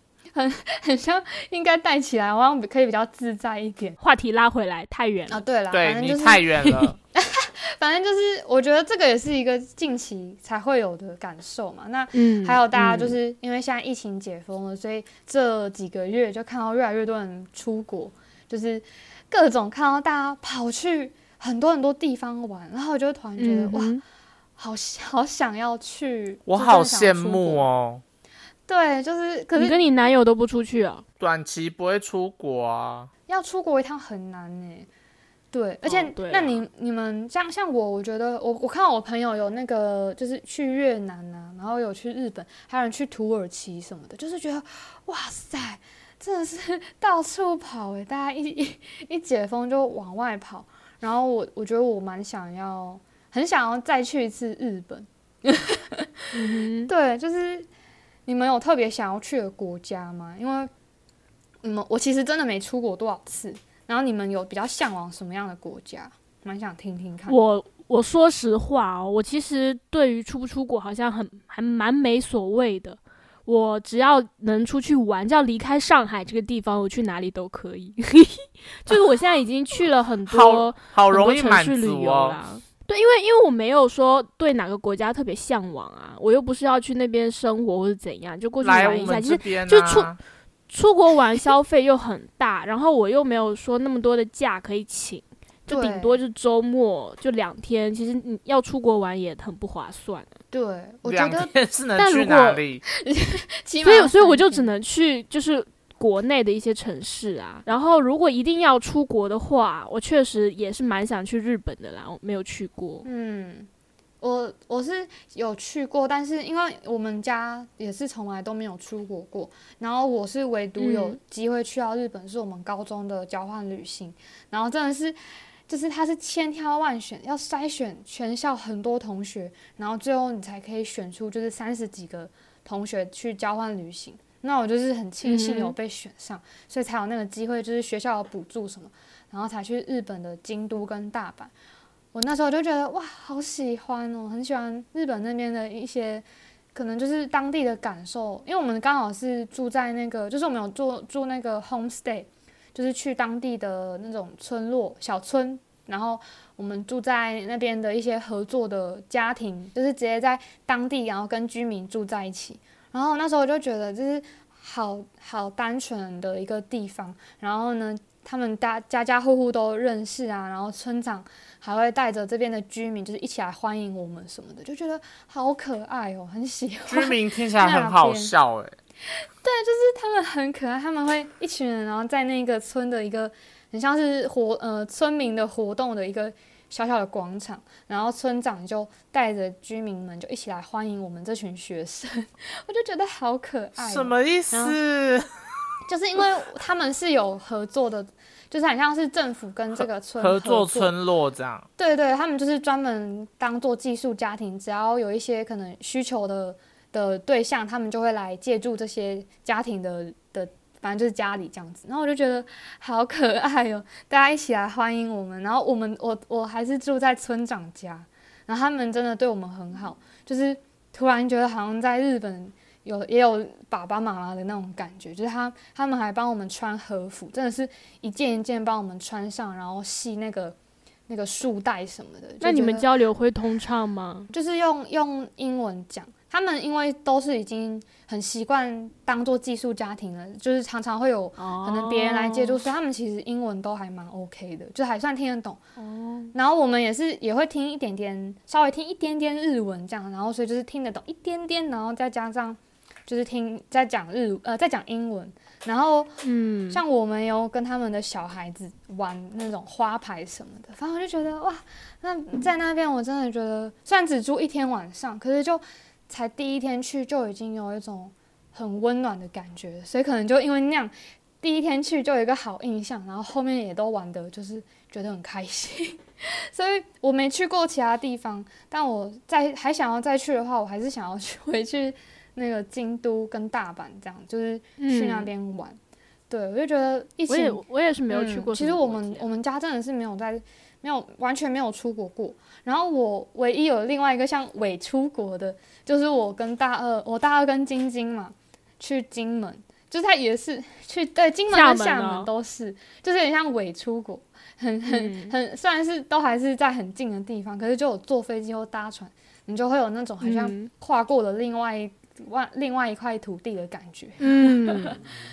很很像应该戴起来，好像可以比较自在一点。话题拉回来太远了，啊，对啦，对反正你就是，太远 了。反正就是，我觉得这个也是一个近期才会有的感受嘛。那嗯还有大家就是因为现在疫情解封了，所以这几个月就看到越来越多人出国，就是各种看到大家跑去很多很多地方玩，然后我就突嗯然觉得、哇，哇，好好想要去，嗯我就好真的羡想要出慕国。哦，对，就是可你是跟你男友都不出去哦？短期不会出国啊。要出国一趟很难呢、对，而且、哦对啊那你你们像像我，我觉得我我看到我朋友有那个就是去越南啊，然后有去日本，还有人去土耳其什么的，就是觉得哇塞，真的是 到处跑诶、大家一一一解封就往外跑。然后我我觉得我蛮想要，很想要再去一次日本。嗯对，就是你们有特别想要去的国家吗？因为你们我其实真的没出过多少次，然后你们有比较向往什么样的国家？蛮想听听哼看。我我说实话哦，我其实对于出不出国好像很还蛮没所谓的。我只要能出去玩，只要离开上海这个地方，我去哪里都可以。 就是我现在已经去了很多好好很多容易城满市旅足游哦。啦。对，因为因为我没有说对哪个国家特别向往啊，我又不是要去那边生活或者怎样，就过去来玩我一下。们其这实边、啊、就出出国玩消费又很大，然后我又没有说那么多的假可以请，就对顶多就周末就两天。其实你要出国玩也很不划算，对，我觉两得天是能但去如果哪里？ 起码所要以所以我三就天只能去就是国内的一些城市啊。然后如果一定要出国的话，我确实也是蛮想去日本的啦，我没有去过。嗯，我我是有去过，但是因为我们家也是从来都没有出国过，然后我是唯独有嗯机会去到日本，是我们高中的交换旅行，然后真的是。就是它是千挑万选，要筛选全校很多同学，然后最后你才可以选出就是三十几个同学去交换旅行。那我就是很庆幸有嗯哼被选上，所以才有那个机会，就是学校有补助什么，然后才去日本的京都跟大阪。我那时候就觉得哇，好喜欢哦，很喜欢日本那边的一些，可能就是当地的感受，因为我们刚好是住在那个，就是我们有住住那个 homestay，就是去当地的那种村落小村，然后我们住在那边的一些合作的家庭，就是直接在当地，然后跟居民住在一起。然后那时候我就觉得，就是好好单纯的一个地方。然后呢，他们大家家户户都认识啊，然后村长还会带着这边的居民，就是一起来欢迎我们什么的，就觉得好可爱哦，很喜欢。居民听起来很好笑哎、他们很可爱，他们会一群人，然后在那个村的一个很像是活呃村民的活动的一个小小的广场，然后村长就带着居民们就一起来欢迎我们这群学生，我就觉得好可爱、哦什？么意思？嗯 就是因为他们是有合作的，就是很像是政府跟这个村合作村落这样，对对，他们就是专门当做寄宿家庭，只要有一些可能需求的的对象，他们就会来借助这些家庭的的，反正就是家里这样子。然后我就觉得好可爱哦，大家一起来欢迎我们。然后我们我我还是住在村长家，然后他们真的对我们很好，就是突然觉得好像在日本。有也有爸爸妈妈的那种感觉，就是他他们还帮我们穿和服，真的是一件一件帮我们穿上，然后系那个那个束带什么的。就那你觉们得交流会通畅吗？就是用用英文讲，他们因为都是已经很习惯当做寄宿家庭了，就是常常会有可可能别人来接触，所以他们其实英文都还蛮 OK 的，就还算听得懂。哦，然后我们也是也会听一点点，稍微听一点点日文这样，然后所以就是听得懂一点点，然后再加上就是听在讲日呃在讲英文，然后嗯，像我们有跟他们的小孩子玩那种花牌什么的，反正我就觉得哇，那在那边我真的觉得，虽然只住一天晚上，可是就才第一天去就已经有一种很温暖的感觉，所以可能就因为那样，第一天去就有一个好印象，然后后面也都玩的就是觉得很开心。 所以我没去过其他地方，但我再还想要再去的话，我还是想要去回去那个京都跟大阪这样，就是去那嗯边玩。对，我就觉得疫我也情我也是没有去嗯过其什实么我国家。 们我们家真的是没有在没有完全没有出国过。然后我唯一有另外一个像伪出国的，就是我跟大二，我大二跟晶晶嘛去金门，就是他也是去对金门跟厦厦门哦门都是，就是有点像伪出国，很很嗯很虽然是都还是在很近的地方，可是就有坐飞机或搭船，你就会有那种好像嗯跨过了另外一外另外一块土地的感觉。嗯，